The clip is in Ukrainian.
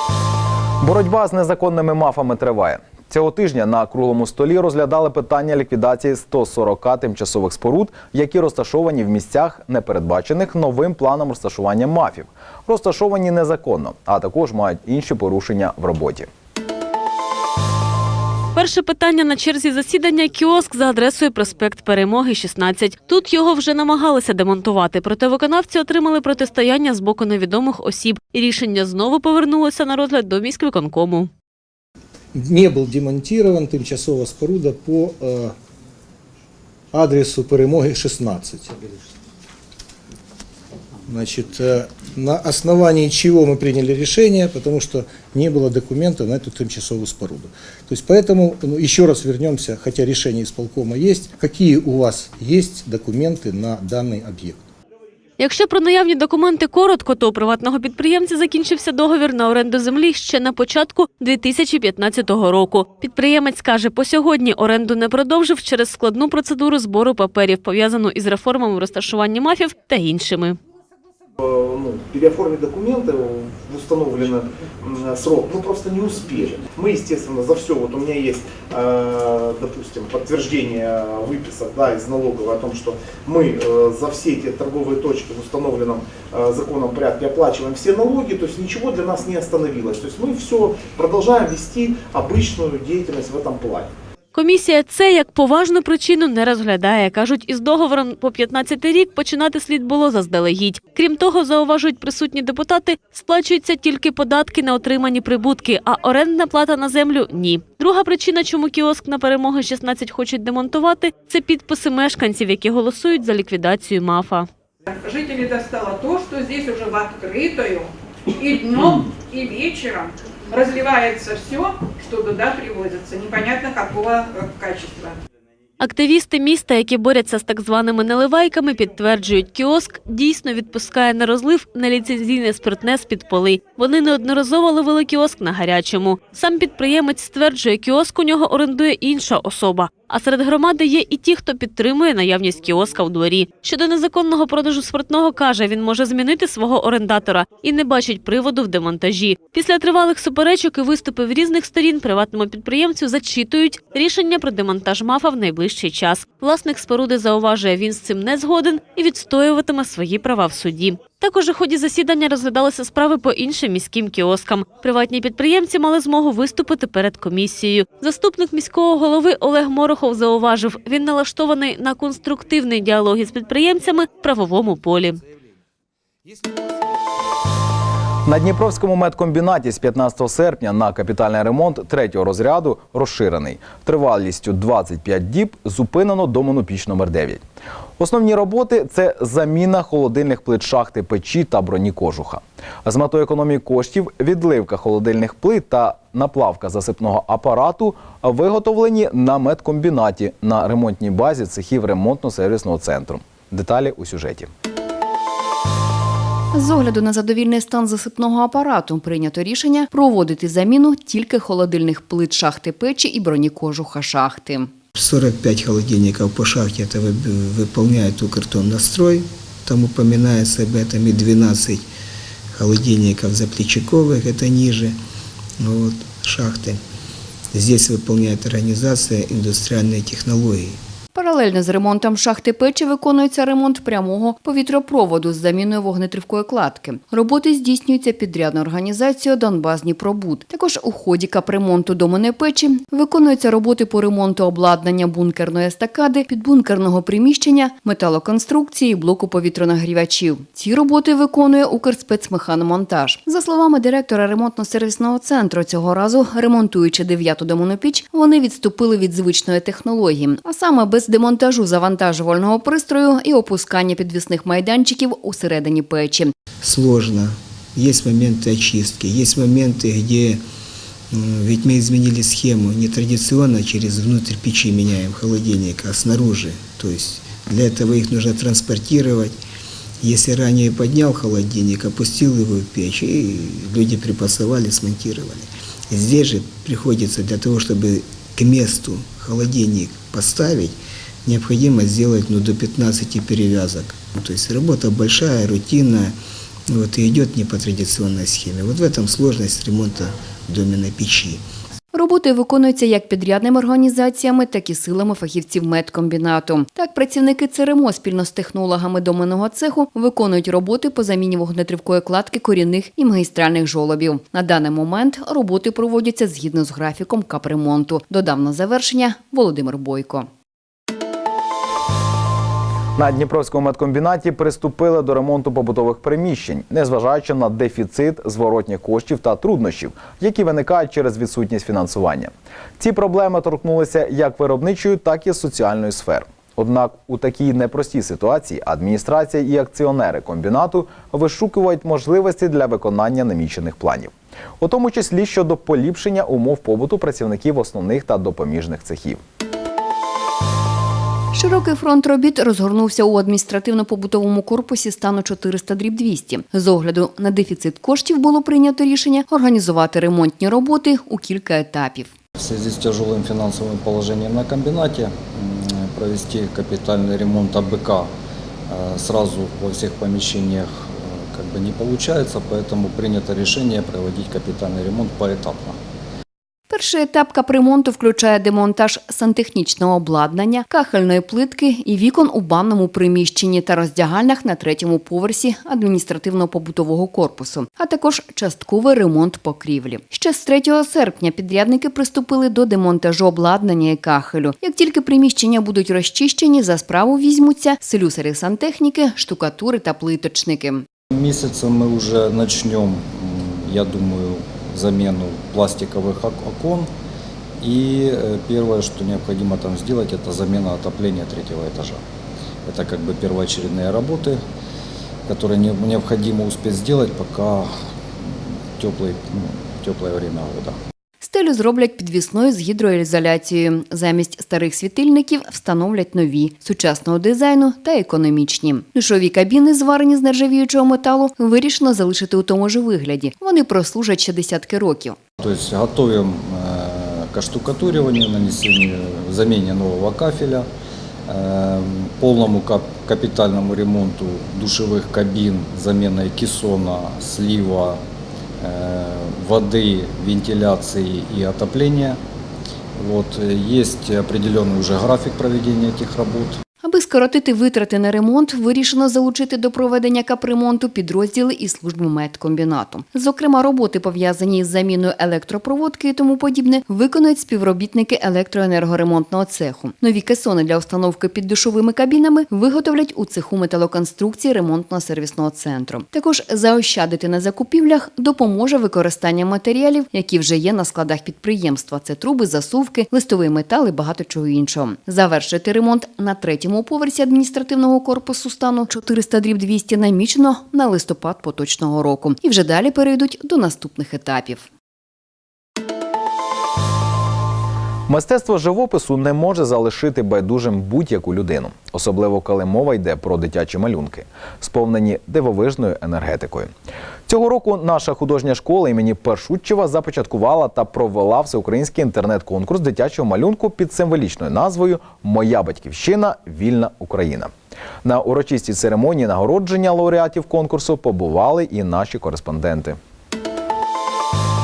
Боротьба з незаконними мафами триває. Цього тижня на круглому столі розглядали питання ліквідації 140 тимчасових споруд, які розташовані в місцях, не передбачених новим планом розташування мафів. Розташовані незаконно, а також мають інші порушення в роботі. Перше питання на черзі засідання кіоск за адресою проспект Перемоги, 16. Тут його вже намагалися демонтувати, проте виконавці отримали протистояння з боку невідомих осіб, і рішення знову повернулося на розгляд до міськвиконкому. Не був демонтований тимчасова споруда по е, адресу перемоги 16. Значить, е, на основании чего мы приняли решение, потому что не было документа на эту тимчасовую споруду. То есть поэтому ну, еще раз вернемся, хотя решение исполкома есть, какие у вас есть документы на данный объект. Якщо про наявні документи коротко, то у приватного підприємця закінчився договір на оренду землі ще на початку 2015 року. Підприємець каже, по сьогодні оренду не продовжив через складну процедуру збору паперів, пов'язану із реформами розташування мафів та іншими. Ну, переоформить документы в установленный срок, ну просто не успели. Мы, естественно, за все, вот у меня есть, э, допустим, подтверждение выписок да, из налоговой о том, что мы э, за все эти торговые точки в установленном э, законом порядке оплачиваем все налоги, то есть ничего для нас не остановилось. То есть мы все продолжаем вести обычную деятельность в этом плане. Комісія це як поважну причину не розглядає. Кажуть, із договором по 15 рік починати слід було заздалегідь. Крім того, зауважують присутні депутати, сплачуються тільки податки на отримані прибутки, а орендна плата на землю ні. Друга причина, чому кіоск на перемоги 16 хочуть демонтувати, це підписи мешканців, які голосують за ліквідацію мафа. Жителей достало то, что здесь уже в открытую и днем, и вечером разливается все, что туда привозится. Непонятно какого э, качества. Активісти міста, які борються з так званими наливайками, підтверджують, кіоск дійсно відпускає на розлив неліцензійне спиртне з-під поли. Вони неодноразово ловили кіоск на гарячому. Сам підприємець стверджує, кіоск у нього орендує інша особа. А серед громади є і ті, хто підтримує наявність кіоска в дворі. Щодо незаконного продажу спиртного, каже, він може змінити свого орендатора і не бачить приводу в демонтажі. Після тривалих суперечок і виступів різних сторін приватному підприємцю зачитують рішення про демонтаж мафа в найближчий час. Власник споруди зауважує, він з цим не згоден і відстоюватиме свої права в суді. Також у ході засідання розглядалися справи по іншим міським кіоскам. Приватні підприємці мали змогу виступити перед комісією. Заступник міського голови Олег Морохов зауважив, він налаштований на конструктивний діалог із підприємцями в правовому полі. На Дніпровському медкомбінаті з 15 серпня на капітальний ремонт третього розряду розширений. Тривалістю 25 діб зупинено домену піч номер 9. Основні роботи це заміна холодильних плит шахти печі та броні кожуха. З метою економії коштів відливка холодильних плит та наплавка засипного апарату виготовлені на медкомбінаті на ремонтній базі цехів ремонтно-сервісного центру. Деталі у сюжеті. З огляду на задовільний стан засипного апарату прийнято рішення проводити заміну тільки холодильних плит шахти печі і бронікожуха шахти. 45 холодильников по шахте это выполняет Укртоннастрой, там упоминается об этом, и 12 холодильников заплечаковых, это ниже ну вот, шахты. Здесь выполняет организация индустриальной технологии. Паралельно з ремонтом шахти печі виконується ремонт прямого повітропроводу з заміною вогнетривкої кладки. Роботи здійснюються підрядною організацією Донбас Дніпробуд. Також у ході капремонту доменної печі виконуються роботи по ремонту обладнання бункерної естакади, підбункерного приміщення, металоконструкції, блоку повітронагрівачів. Ці роботи виконує Укрспецмеханомонтаж. За словами директора ремонтно-сервісного центру, цього разу ремонтуючи дев'яту доменну піч, вони відступили від звичної технології, а саме без процес демонтажу завантажувального пристрою і опускання підвісних майданчиків усередині печі. Сложно. Є моменти очистки, є моменти, де ведь мы изменили схему не традиционно через внутрь печи меняем холодильник, а снаружи. То для этого их нужно транспортировать. Если ранее поднял холодильник, опустил его в печь, и люди припасовали, смонтировали. Здесь же приходится для того, чтобы к месту холодильник поставить, необходимо сделать ну, до 15 перевязок. Ну, То есть работа большая, рутинная, вот, и идет не по традиционной схеме. Вот в этом сложность ремонта доменной печи. Роботи виконуються як підрядними організаціями, так і силами фахівців медкомбінату. Так, працівники ЦРМО спільно з технологами доменного цеху виконують роботи по заміні вогнетривкої кладки корінних і магістральних жолобів. На даний момент роботи проводяться згідно з графіком капремонту. Додав на завершення Володимир Бойко. На Дніпровському медкомбінаті приступили до ремонту побутових приміщень, незважаючи на дефіцит зворотніх коштів та труднощів, які виникають через відсутність фінансування. Ці проблеми торкнулися як виробничої, так і соціальної сфер. Однак у такій непростій ситуації адміністрація і акціонери комбінату вишукують можливості для виконання намічених планів, у тому числі щодо поліпшення умов побуту працівників основних та допоміжних цехів. Широкий фронт робіт розгорнувся у адміністративно-побутовому корпусі стану 400 дріб 200. З огляду на дефіцит коштів було прийнято рішення організувати ремонтні роботи у кілька етапів. В связи с тяжелым финансовым положением на комбинате провести капітальний ремонт АБК е, сразу во всех помещениях е, как бы не получается, поэтому прийнято рішення проводити капітальний ремонт поетапно. Перший етап капремонту включає демонтаж сантехнічного обладнання, кахельної плитки і вікон у банному приміщенні та роздягальнях на третьому поверсі адміністративно-побутового корпусу, а також частковий ремонт покрівлі. Ще з 3 серпня підрядники приступили до демонтажу обладнання і кахелю. Як тільки приміщення будуть розчищені, за справу візьмуться слюсарі сантехніки, штукатури та плиточники. Месяцем мы уже начнем, я думаю, замену пластиковых окон. И э, первое, что необходимо там сделать, это замена отопления третьего этажа. Это как бы первоочередные работы, которые необходимо успеть сделать, пока теплый, ну, теплое время года. Стелю зроблять підвісною з гідроізоляцією. Замість старих світильників встановлять нові сучасного дизайну та економічні. Душові кабіни, зварені з нержавіючого металу, вирішено залишити у тому ж вигляді. Вони прослужать ще десятки років. Тобто готуємо е, к оштукатуриванию, нанесению, нового кафеля, е, повному капітальному ремонту душових кабін, заміна кісона, сліва. Э, воды, вентиляции и отопления. Вот, э, есть определенный уже график проведения этих работ. Скоротити витрати на ремонт, вирішено залучити до проведення капремонту підрозділи і служби медкомбінату. Зокрема, роботи, пов'язані із заміною електропроводки і тому подібне, виконують співробітники електроенергоремонтного цеху. Нові кесони для установки під душовими кабінами виготовлять у цеху металоконструкції ремонтно-сервісного центру. Також заощадити на закупівлях допоможе використання матеріалів, які вже є на складах підприємства. Це труби, засувки, листовий метал і багато чого іншого. Завершити ремонт на третьому поверсі адміністративного корпусу стану 400 дріб 200 намічено на листопад поточного року. І вже далі перейдуть до наступних етапів. Мистецтво живопису не може залишити байдужим будь-яку людину, особливо коли мова йде про дитячі малюнки, сповнені дивовижною енергетикою. Цього року наша художня школа імені Першутчева започаткувала та провела всеукраїнський інтернет-конкурс дитячого малюнку під символічною назвою Моя батьківщина вільна Україна. На урочистій церемонії нагородження лауреатів конкурсу побували і наші кореспонденти.